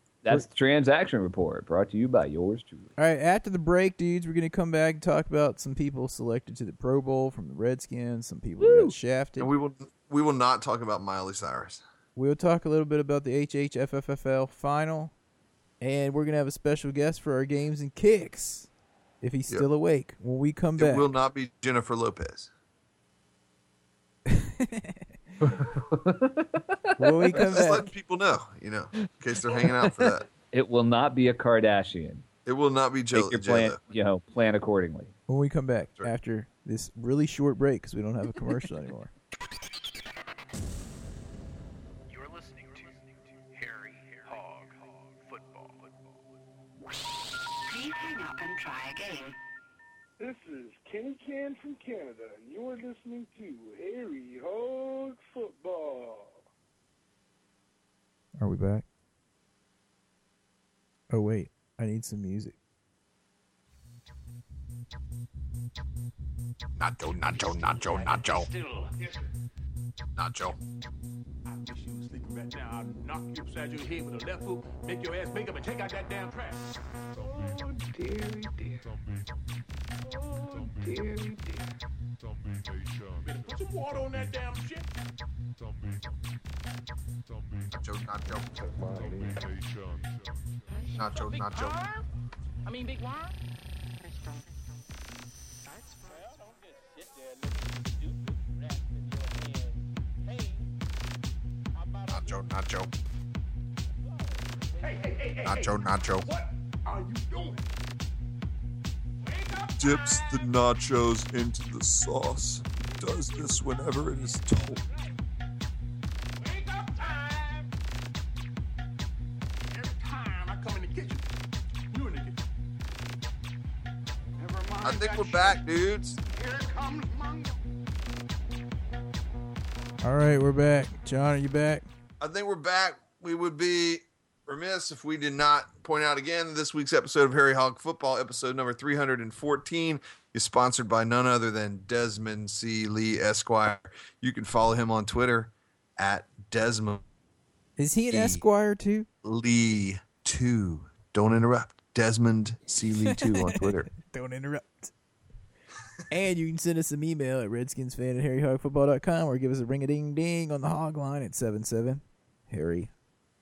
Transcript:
That's the transaction report brought to you by yours truly. All right, after the break, dudes, we're gonna come back and talk about some people selected to the Pro Bowl from the Redskins, some people who got shafted. And we will we will not talk about Miley Cyrus. We'll talk a little bit about the HHFFFL final, and we're gonna have a special guest for our games and kicks, if he's Yep. still awake when we come It back. will not be Jennifer Lopez. when we come Just back, letting people know, you know, in case they're hanging out for that. It will not be a Kardashian. It will not be J- Take your plan, you know, plan accordingly. when we come back Sure. after this really short break because we don't have a commercial anymore. You're listening to Harry Hog Football. Please hang up and try again. This is Kenny Can from Canada, and you're listening to Harry Hog Football. Are we back? Oh wait, I need some music. Nacho, nacho, nacho, nacho, Still, nacho. I wish you were sleeping right now. I'll knock you upside your head with a left hook, make your ass wake up and take out that damn trash. Oh, dearie, dear. Oh, dearie, dear. Better put some water on that damn shit. Nacho, nacho, nacho, Big nacho. wire? I mean, big wire? Nacho, nacho. Nacho, nacho. What are you doing? Wake up! Dips the nachos into the sauce. Does this whenever it is told. Wake up time! Every time I come in the kitchen, you in the kitchen. Never mind I think that we're back, dudes. shit. Here comes Mongo. All right, we're back. John, are you back? I think we're back. We would be remiss if we did not point out again that this week's episode of Harry Hog Football, episode number 314, is sponsored by none other than Desmond C. Lee Esquire. You can follow him on Twitter at Desmond Is he an Yeah. Esquire too? Lee 2. Don't interrupt. Desmond C. Lee 2 on Twitter. Don't interrupt. And you can send us an email at redskinsfan at harryhogfootball.com or give us a ring a ding ding on the hog line at 77 Harry